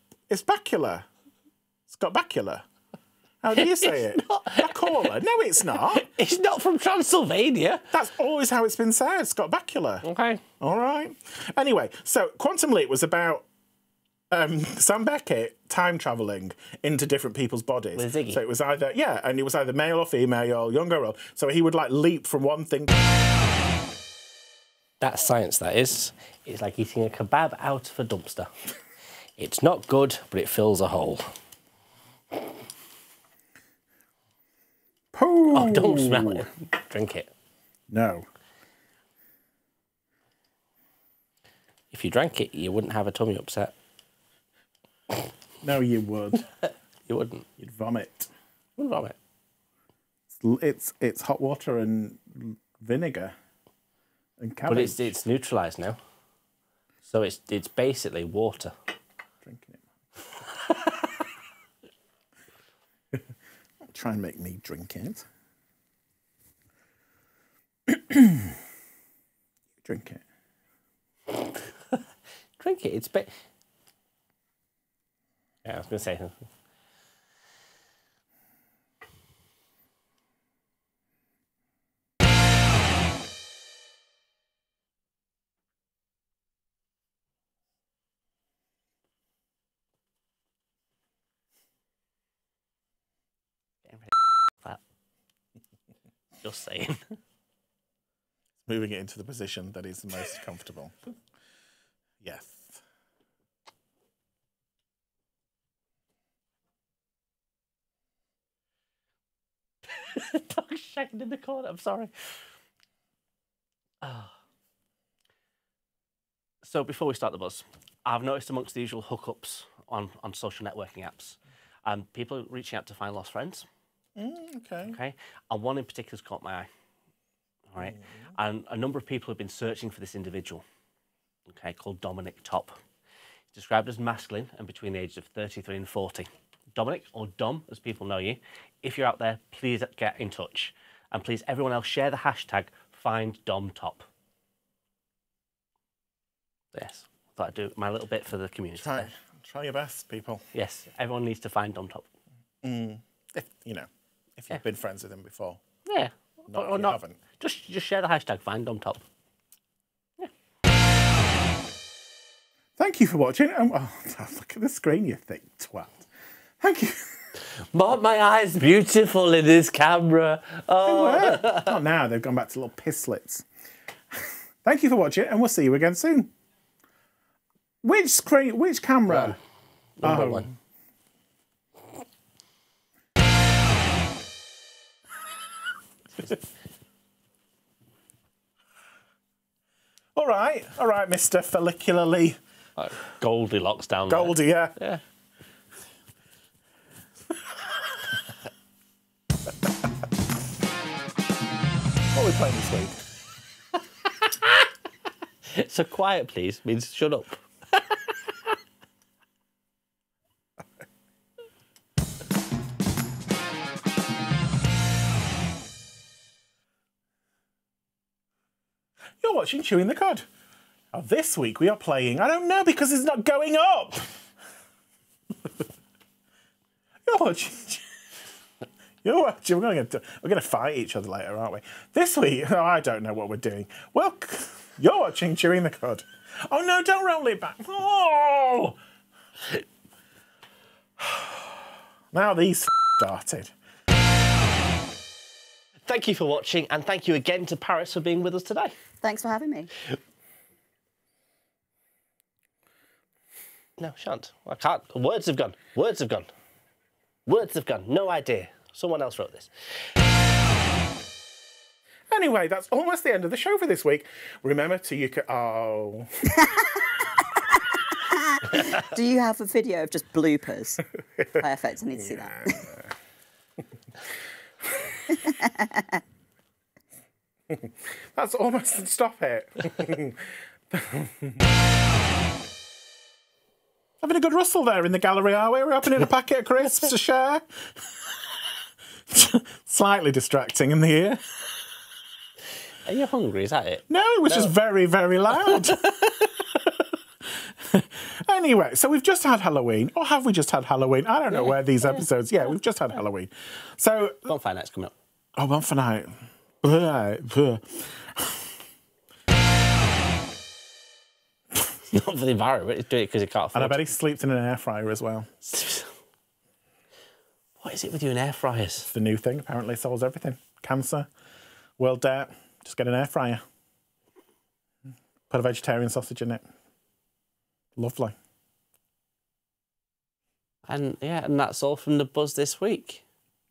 It's Bakula. Scott Bakula. How do you say it? Bakula. No, it's not. It's not from Transylvania. That's always how it's been said. Scott Bakula. Okay. All right. Anyway, so Quantum Leap was about um, Sam Beckett time traveling into different people's bodies. With Ziggy. So it was either yeah, and it was either male or female, young or old. So he would like leap from one thing. That's science, that is. It's like eating a kebab out of a dumpster. It's not good, but it fills a hole. Oh, don't smell it. Drink it. No. If you drank it, you wouldn't have a tummy upset. No, you would. You wouldn't. You'd vomit. What about it? It's it's hot water and vinegar and cabbage. But it's it's neutralised now. So it's it's basically water. drinking it. Try and make me drink it. drink it. Drink it. It's ba- Yeah, I was gonna say Getting ready. Just saying. Moving it into the position that is most comfortable. Yes. Dog shagging in the corner. I'm sorry. Ah. So before we start the buzz, I've noticed amongst the usual hookups on, on social networking apps, um, people reaching out to find lost friends. Okay. Okay, and one in particular has caught my eye. All right, and a number of people have been searching for this individual. Okay, called Dominic Top. He's described as masculine and between the ages of 33 and 40. Dominic, or Dom, as people know you, if you're out there, please get in touch, and please everyone else share the hashtag Find Dom Top. Yes, thought I'd do my little bit for the community. Try, try your best, people. Yes, everyone needs to find Dom Top. Mm, if you know, if you've Yeah. been friends with him before. Yeah, Not or, or not. haven't. Just just share the hashtag Find Dom Top. Thank you for watching. Oh, look at the screen, you thick twat. Thank you. But my eyes beautiful in this camera. Oh. Where? Not now. They've gone back to little pisslets. Thank you for watching, and we'll see you again soon. Which screen? Which camera? Number Oh. one. All right, all right, Mister Follicularly Like Goldilocks down there. Goldie. Yeah. Yeah. Playing this week? So quiet, please, means shut up. You're watching Chewing the Cud. Oh, this week we are playing. I don't know because it's not going up. You're watching. You're watching. We're going to we're going to fight each other later, aren't we? This week, oh, I don't know what we're doing. Well, you're watching Chewing the Cud. Oh no! Don't roll it back. Oh. Now these started. Thank you for watching, and thank you again to Paris for being with us today. Thanks for having me. No, shan't. I can't. Words have gone. Words have gone. Words have gone. No idea. Someone else wrote this. Anyway, that's almost the end of the show for this week. Remember to you can. Oh. Do you have a video of just bloopers? Perfect. I need to see that. That's almost. Stop it. Having a good rustle there in the gallery, are we? We're opening a packet of crisps to share. Slightly distracting in the ear. Are you hungry? Is that it? No, it was just very, very loud. anyway, so we've just had Halloween, or have we just had Halloween? I don't know where these episodes. Yeah, we've just had Halloween. So, Bonfire night's coming up. oh, for night. Not for the environment. It's doing it because he can't And I bet he sleeps in an air fryer as well. What is it with you and air fryers? It's the new thing. Apparently, solves everything. Cancer, world debt. Just get an air fryer. Put a vegetarian sausage in it. Lovely. And yeah, and that's all from the buzz this week.